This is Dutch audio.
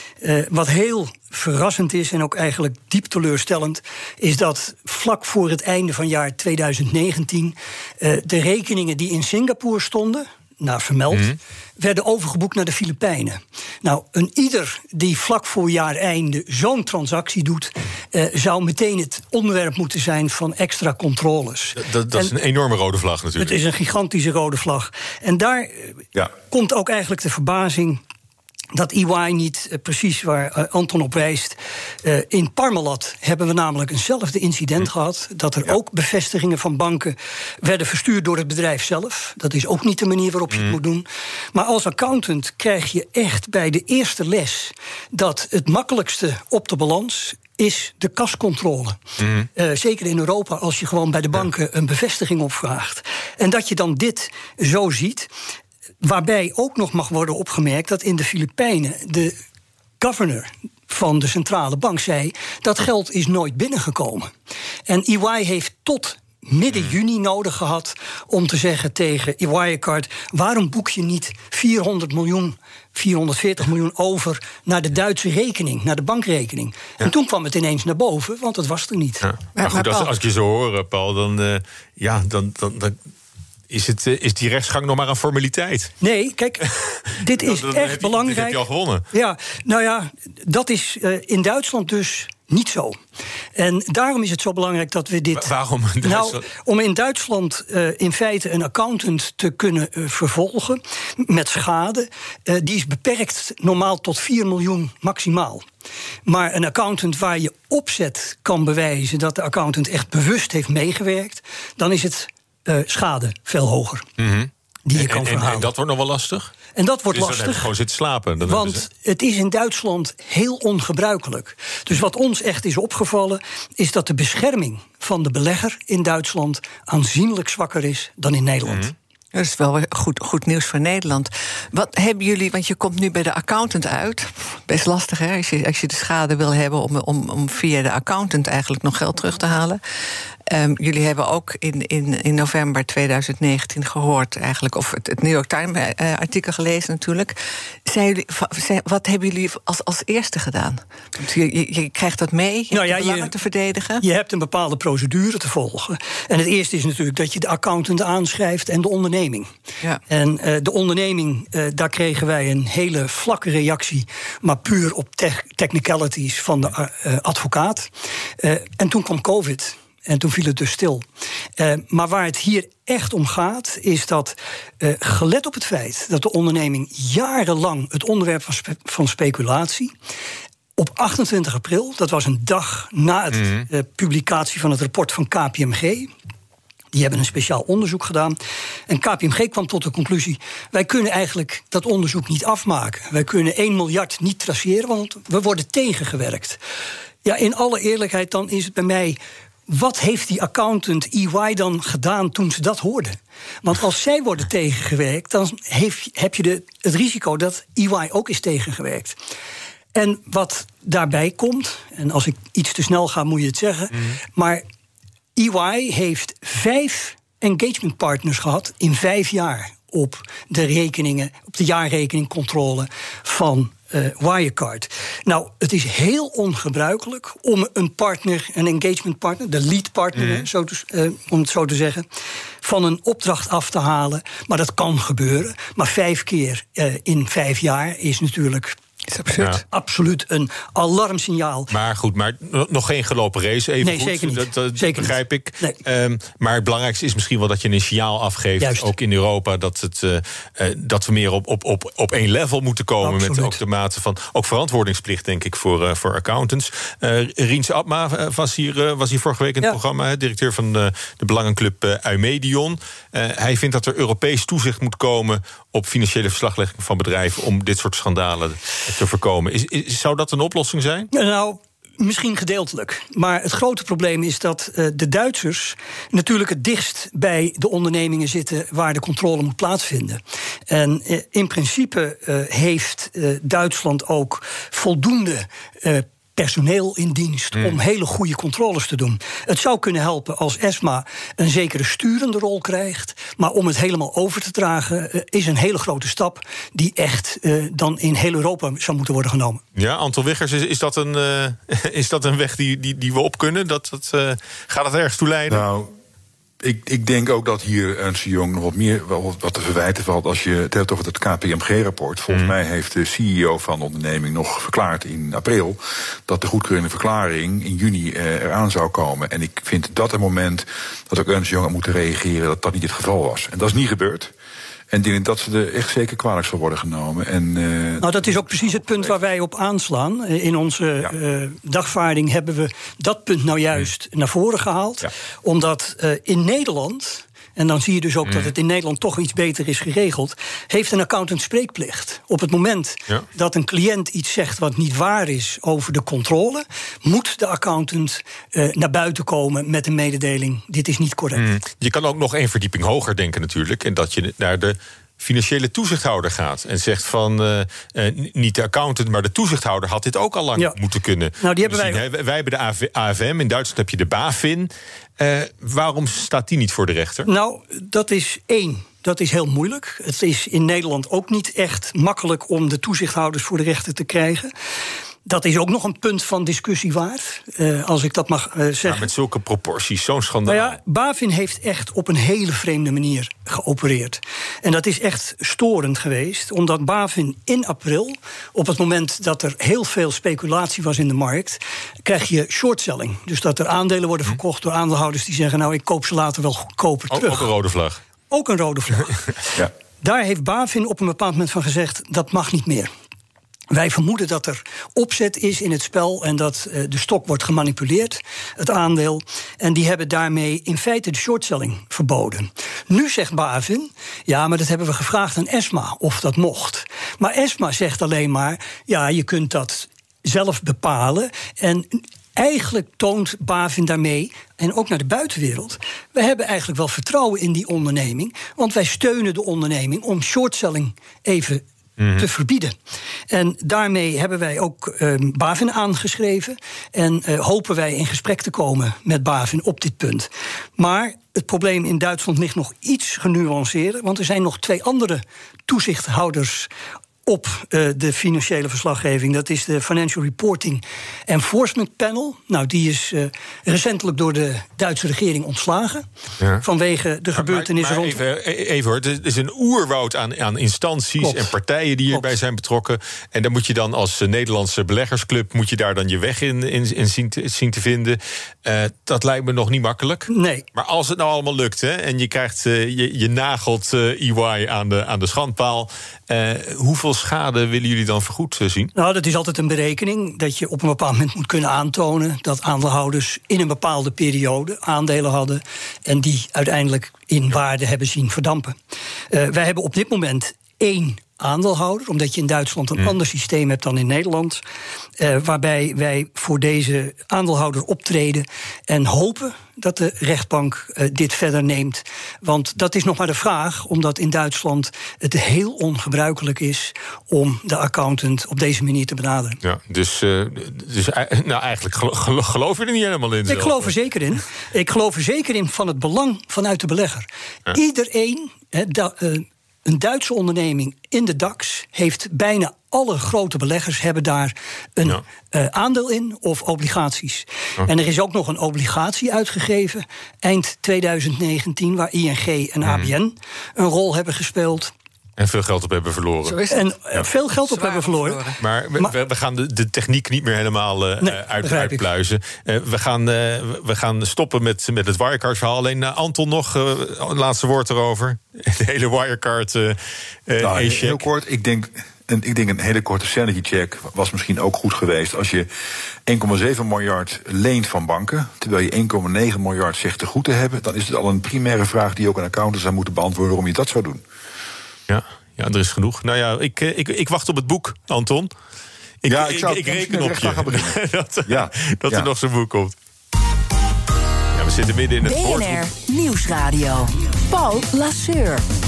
wat heel verrassend is en ook eigenlijk diep teleurstellend, is dat vlak voor het einde van jaar 2019 de rekeningen die in Singapore stonden, naar vermeld, mhm. werden overgeboekt naar de Filipijnen. Nou, een ieder die vlak voor jaareinde zo'n transactie doet, eh, zou meteen het onderwerp moeten zijn van extra controles. Dat, is een enorme rode vlag natuurlijk. Het is een gigantische rode vlag. En daar ja. komt ook eigenlijk de verbazing dat EY niet uh, precies waar uh, Anton op wijst. Uh, in Parmalat hebben we namelijk eenzelfde incident hm. gehad. Dat er ook bevestigingen van banken werden verstuurd door het bedrijf zelf. Dat is ook niet de manier waarop je het hm. moet doen. Maar als accountant krijg je echt bij de eerste les dat het makkelijkste op de balans is de kascontrole. Mm. zeker in Europa, als je gewoon bij de banken een bevestiging opvraagt. En dat je dan dit zo ziet. Waarbij ook nog mag worden opgemerkt dat in de Filipijnen de governor van de centrale bank zei dat geld is nooit binnengekomen. En EY heeft tot midden hmm. juni nodig gehad om te zeggen tegen Wirecard: waarom boek je niet 400 miljoen, 440 miljoen over naar de Duitse rekening, naar de bankrekening? En toen kwam het ineens naar boven, want het was er niet. Ja. Maar goed, als, als, ik je zo hoor, Paul, dan, uh, ja, dan, dan, dan is, het, eh, is die rechtsgang nog maar een formaliteit? Nee, kijk, dit is echt belangrijk. Dit heb je al gewonnen. Ja, nou ja, dat is uh, in Duitsland dus niet zo. En daarom is het zo belangrijk dat we dit. waarom? Nou, om in Duitsland uh, in feite een accountant te kunnen uh, vervolgen met schade, uh, die is beperkt normaal tot 4 miljoen maximaal. Maar een accountant waar je opzet kan bewijzen dat de accountant echt bewust heeft meegewerkt, dan is het uh, schade veel hoger. Mm Die je kan verhalen. En, dat wordt nog wel lastig? En dat wordt dus lastig. Dan gewoon zitten slapen. Dan want het is in Duitsland heel ongebruikelijk. Dus wat ons echt is opgevallen, is dat de bescherming van de belegger in Duitsland aanzienlijk zwakker is dan in Nederland. Mhm. Dat is wel goed, goed nieuws voor Nederland. Wat hebben jullie, want je komt nu bij de accountant uit. Best lastig hè, als je, als je de schade wil hebben om, om, om via de accountant eigenlijk nog geld terug te halen. Um, jullie hebben ook in, in, in november 2019 gehoord, eigenlijk, of het, het New York Times-artikel eh, gelezen natuurlijk. Zijn jullie, wat hebben jullie als, als eerste gedaan? Je, je, je krijgt dat mee, je nou hebt ja, te verdedigen. Je hebt een bepaalde procedure te volgen. En het eerste is natuurlijk dat je de accountant aanschrijft en de onderneming. Ja. En uh, de onderneming, uh, daar kregen wij een hele vlakke reactie, maar puur op technicalities van de advocaat. en toen kwam COVID. En toen viel het dus stil. Uh, maar waar het hier echt om gaat, is dat, uh, gelet op het feit dat de onderneming jarenlang het onderwerp was van speculatie. Op 28 april, dat was een dag na de mm uh, publicatie van het rapport van KPMG. Die hebben een speciaal onderzoek gedaan. En KPMG kwam tot de conclusie: wij kunnen eigenlijk dat onderzoek niet afmaken. Wij kunnen 1 miljard niet traceren, want we worden tegengewerkt. Ja, in alle eerlijkheid, dan is het bij mij wat heeft die accountant EY dan gedaan toen ze dat hoorden? Want als zij worden tegengewerkt, dan heeft, heb je de, het risico dat EY ook is tegengewerkt. En wat daarbij komt, en als ik iets te snel ga, moet je het zeggen. Mhm. Maar EY heeft vijf engagement partners gehad in vijf jaar op de rekeningen, op de jaarrekeningcontrole van uh, Wirecard. Nou, het is heel ongebruikelijk om een partner, een engagement partner, de lead partner, mhm. zo te, uh, om het zo te zeggen, van een opdracht af te halen. Maar dat kan gebeuren. Maar vijf keer uh, in vijf jaar is natuurlijk is absurd. Absoluut een alarmsignaal. Maar goed, maar nog geen gelopen race. Even nee, goed. zeker niet. Dat, zeker begrijp ik. Um, maar het belangrijkste is misschien wel dat je een signaal afgeeft. Juist. Ook in Europa. Dat, het, uh, dat we meer op, op, op, op één level moeten komen. Absoluut. Met ook de mate van. Ook verantwoordingsplicht, denk ik, voor, uh, voor accountants. Uh, Riens Abma was hier, was hier vorige week in het ja. programma. Directeur van de, de belangenclub Eumedion. hij vindt dat er Europees toezicht moet komen op financiële verslaglegging van bedrijven. om dit soort schandalen te voorkomen. Is, zou dat een oplossing zijn? Nou, Misschien gedeeltelijk. Maar het grote probleem is dat uh, de Duitsers natuurlijk het dichtst bij de ondernemingen zitten waar de controle moet plaatsvinden. En uh, in principe uh, heeft Duitsland ook voldoende personeel in dienst Hmm. om hele goede controles te doen. Het zou kunnen helpen als ESMA een zekere sturende rol krijgt. Maar om het helemaal over te dragen eh, is een hele grote stap die echt eh, dan in heel Europa zou moeten worden genomen. Ja, Anton Wiggers, is, is, dat, een, eh, is dat een weg die, die, die we op kunnen? Dat, dat, eh, gaat het ergens toe leiden? Nou, ik, ik denk ook dat hier Ernst Jong nog wat meer wat te verwijten valt. Als je het hebt over het KPMG-rapport. Volgens mij heeft de CEO van de onderneming nog verklaard in april. dat de goedkeurende verklaring in juni eh, eraan zou komen. En ik vind dat een moment dat ook Ernst Jong had moeten reageren. dat dat niet het geval was. En dat is niet gebeurd. En denk dat ze er echt zeker kwalijk zal worden genomen. En, eh, Nou, dat is ook precies het punt waar wij op aanslaan. Eh, In onze Ja. eh, dagvaarding hebben we dat punt nou juist naar voren gehaald. Ja. Omdat in Nederland. En dan zie je dus ook Mm. dat het in Nederland toch iets beter is geregeld. Heeft een accountant spreekplicht. Op het moment Ja. dat een cliënt iets zegt wat niet waar is over de controle, moet de accountant eh, naar buiten komen met een mededeling: dit is niet correct. Mm. Je kan ook nog één verdieping hoger denken natuurlijk. En dat je naar de financiële toezichthouder gaat. En zegt van, eh, eh, niet de accountant, maar de toezichthouder... had dit ook al lang Ja. moeten kunnen. Nou, die hebben zien, wij- hebben de AV AFM, in Duitsland heb je de BaFin. Eh, waarom staat die niet voor de rechter? Nou, dat is één. Dat is heel moeilijk. Het is in Nederland ook niet echt makkelijk om de toezichthouders voor de rechter te krijgen. Dat is ook nog een punt van discussie waard, eh, als ik dat mag eh, zeggen. Ja, met zulke proporties, zo'n schandaal. Nou ja, Bavin heeft echt op een hele vreemde manier geopereerd. En dat is echt storend geweest, omdat Bavin in april, op het moment dat er heel veel speculatie was in de markt, krijg je shortselling. Dus dat er aandelen worden verkocht door aandeelhouders die zeggen: Nou, ik koop ze later wel goedkoper ook, terug. ook een rode vlag. Ook een rode vlag. ja. Daar heeft Bavin op een bepaald moment van gezegd: dat mag niet meer. Wij vermoeden dat er opzet is in het spel en dat eh, de stok wordt gemanipuleerd, het aandeel. En die hebben daarmee in feite de shortselling verboden. Nu zegt Bavin, ja, maar dat hebben we gevraagd aan ESMA of dat mocht. Maar ESMA zegt alleen maar, ja, je kunt dat zelf bepalen. En eigenlijk toont Bavin daarmee, en ook naar de buitenwereld... we hebben eigenlijk wel vertrouwen in die onderneming... want wij steunen de onderneming om shortselling even te verbieden. En daarmee hebben wij ook eh, Bavin aangeschreven... en eh, hopen wij in gesprek te komen met Bavin op dit punt. Maar het probleem in Duitsland ligt nog iets genuanceerder... want er zijn nog twee andere toezichthouders op uh, de financiële verslaggeving. Dat is de Financial Reporting Enforcement Panel. Nou, die is uh, recentelijk door de Duitse regering ontslagen. Ja. Vanwege de gebeurtenissen maar, rond. Even, even hoor, het is een oerwoud aan, aan instanties Klopt. en partijen die hierbij zijn betrokken. En dan moet je dan als Nederlandse beleggersclub... moet je daar dan je weg in, in, in zien, te, zien, te, vinden. Uh, dat lijkt me nog niet makkelijk. Nee. Maar als het nou allemaal lukt hè, en je, krijgt, je, je nagelt EY aan de, aan de schandpaal... hoeveel schade willen jullie dan vergoed zien? Nou, dat is altijd een berekening. Dat je op een bepaald moment moet kunnen aantonen dat aandeelhouders in een bepaalde periode aandelen hadden. en die uiteindelijk in waarde hebben zien verdampen. Uh, wij hebben op dit moment één aandeelhouder, omdat je in Duitsland een mm. ander systeem hebt dan in Nederland. Uh, waarbij wij voor deze aandeelhouder optreden en hopen dat de rechtbank uh, dit verder neemt. Want dat is nog maar de vraag, omdat in Duitsland het heel ongebruikelijk is om de accountant op deze manier te benaderen. Ja, dus, uh, dus nou, eigenlijk gelo geloof je er niet helemaal in? Ik zelf. geloof er zeker in. Ik geloof er zeker in van het belang vanuit de belegger. Ja. Iedereen. He, da, een Duitse onderneming in de DAX heeft bijna alle grote beleggers hebben daar een ja. uh, aandeel in of obligaties. En er is ook nog een obligatie uitgegeven eind 2019 waar ING en ABN mm. een rol hebben gespeeld. En veel geld op hebben verloren. En ja. veel geld op hebben verloren. verloren. Maar, we, maar we, gaan de, de, techniek niet meer helemaal uh, nee, uit, uitpluizen. Uh, we, gaan, uh, we gaan stoppen met, met het Wirecard-verhaal. Alleen Anton nog een laatste woord erover. De hele Wirecard. nou, heel kort, ik denk. En ik denk een hele korte sanity check was misschien ook goed geweest als je 1,7 miljard leent van banken, terwijl je 1,9 miljard zegt te goed te hebben. Dan is het al een primaire vraag die ook een accountant zou moeten beantwoorden waarom je dat zou doen. Ja, ja, er is genoeg. Nou ja, ik, ik, ik wacht op het boek, Anton. Ik, ja, ik, zou ik, ik reken op je dat, ja. dat ja. er nog zo'n boek komt. Ja, we zitten midden in het BNR Nieuwsradio. Paul Lasseur.